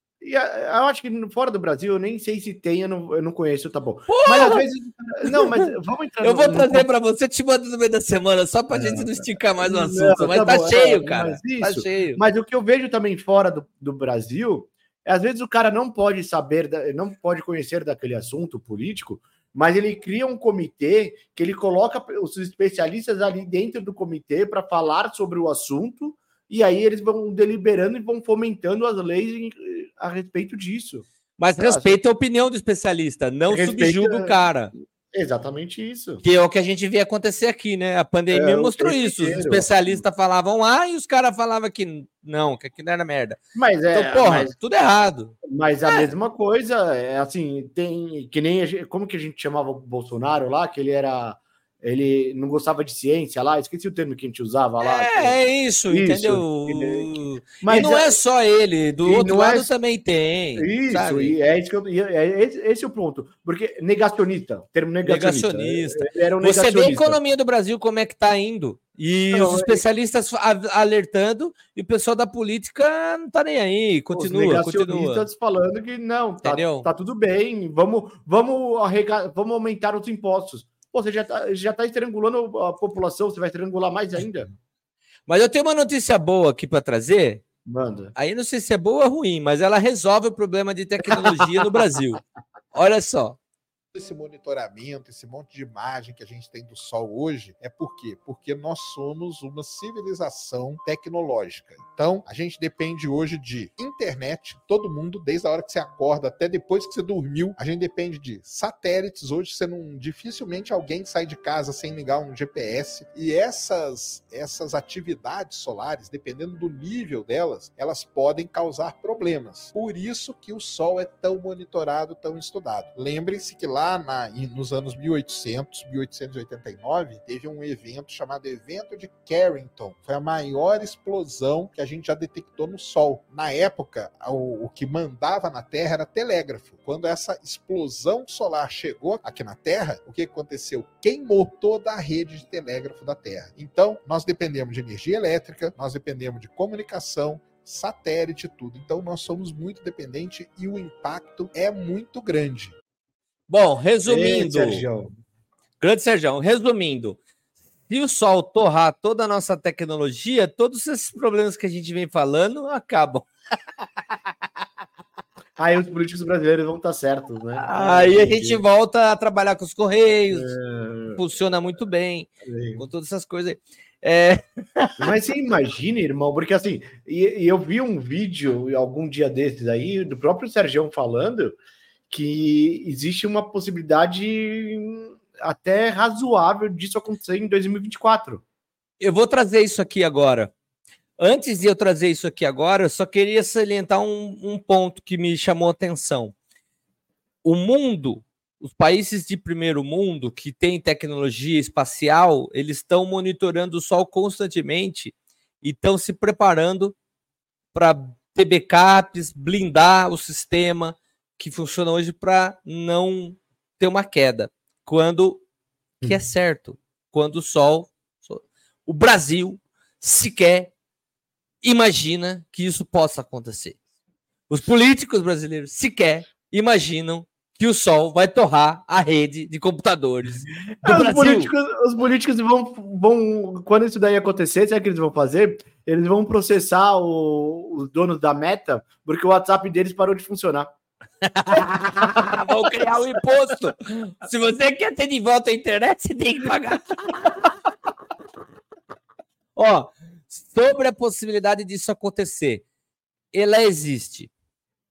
E eu acho que no- fora do Brasil, eu nem sei se tem, eu não, eu não conheço, tá bom. Mas às vezes. Não, mas vamos entrar Eu no- vou no- trazer para você, te mando no meio da semana, só para a gente não esticar mais o Não, assunto. Mas tá tá, bom, é, cheio, mas cara. Tá isso- cheio. Mas o que eu vejo também fora do, do Brasil, é, às vezes o cara não pode saber, não pode conhecer daquele assunto político, mas ele cria um comitê que ele coloca os especialistas ali dentro do comitê para falar sobre o assunto, e aí eles vão deliberando e vão fomentando as leis a respeito disso. Mas respeita a opinião do especialista, não Respeita- subjuga o cara. Exatamente isso. Que é o que a gente vê acontecer aqui, né? A pandemia É, mostrou isso. Os especialistas falavam A e os caras falavam que não, que aquilo era merda. Mas é, Então, porra, mas, tudo errado. mas a mesma coisa, é assim, tem que nem como que a gente chamava o Bolsonaro lá, que ele era ele não gostava de ciência lá, esqueci o termo que a gente usava lá. É, é isso, Isso, entendeu? ele- e não é só ele, do e outro é lado só- também tem. Isso, sabe? e é isso que eu, e é esse, é o ponto. Porque negacionista, termo negacionista. Negacionista. Era um Você vê a negacionista. economia do Brasil como é que tá indo. E Não, os é- especialistas alertando e o pessoal da política não tá nem aí. Os Continua, continua. negacionistas falando que não, tá, tá tudo bem, vamos, vamos, arrega, vamos aumentar os impostos. Pô, você já tá, já tá estrangulando a população, você vai estrangular mais ainda? Mas eu tenho uma notícia boa aqui para trazer. Manda. Aí não sei se é boa ou ruim, mas ela resolve o problema de tecnologia no Brasil. Olha só. Esse monitoramento, esse monte de imagem que a gente tem do Sol hoje, é por quê? Porque nós somos uma civilização tecnológica. Então, a gente depende hoje de internet, todo mundo, desde a hora que você acorda até depois que você dormiu, a gente depende de satélites. Hoje você não dificilmente alguém sai de casa sem ligar um GPS. E essas essas atividades solares, dependendo do nível delas, elas podem causar problemas. Por isso que o Sol é tão monitorado, tão estudado. Lembrem-se que lá na- em- nos anos 1800, 1889, teve um evento chamado Evento de Carrington. Foi a maior explosão que a gente já detectou no Sol. Na época, o, o que mandava na Terra era telégrafo. Quando essa explosão solar chegou aqui na Terra, o que aconteceu? Queimou toda a rede de telégrafo da Terra. Então, nós dependemos de energia elétrica, nós dependemos de comunicação, satélite, tudo. Então, nós somos muito dependentes e o impacto é muito grande. Bom, Ei, resumindo, Sérgio. grande Sérgio, resumindo, se o sol torrar toda a nossa tecnologia, todos esses problemas que a gente vem falando acabam. Aí os políticos brasileiros vão estar certos, né? Aí a gente volta a trabalhar com os correios, É, funciona muito bem, é. com todas essas coisas. aí. É, Mas você imagina, irmão, porque assim, e, e eu vi um vídeo algum dia desses aí, do próprio Sérgio falando que existe uma possibilidade até razoável disso acontecer em 2024. eu vou trazer isso aqui agora. Antes de eu trazer isso aqui agora, eu só queria salientar um, um ponto que me chamou a atenção. O mundo, os países de primeiro mundo que têm tecnologia espacial, eles estão monitorando o Sol constantemente e estão se preparando para ter backups, blindar o sistema que funciona hoje para não ter uma queda. Quando que é certo, quando o Sol, o Brasil sequer imagina que isso possa acontecer. Os políticos brasileiros sequer imaginam que o Sol vai torrar a rede de computadores do Ah, os, políticos, os políticos vão, vão, quando isso daí acontecer, sabe o que eles vão fazer? Eles vão processar o- os donos da meta, porque o WhatsApp deles parou de funcionar. Vão criar um imposto. Se você quer ter de volta a internet, você tem que pagar. Ó, sobre a possibilidade disso acontecer, ela existe.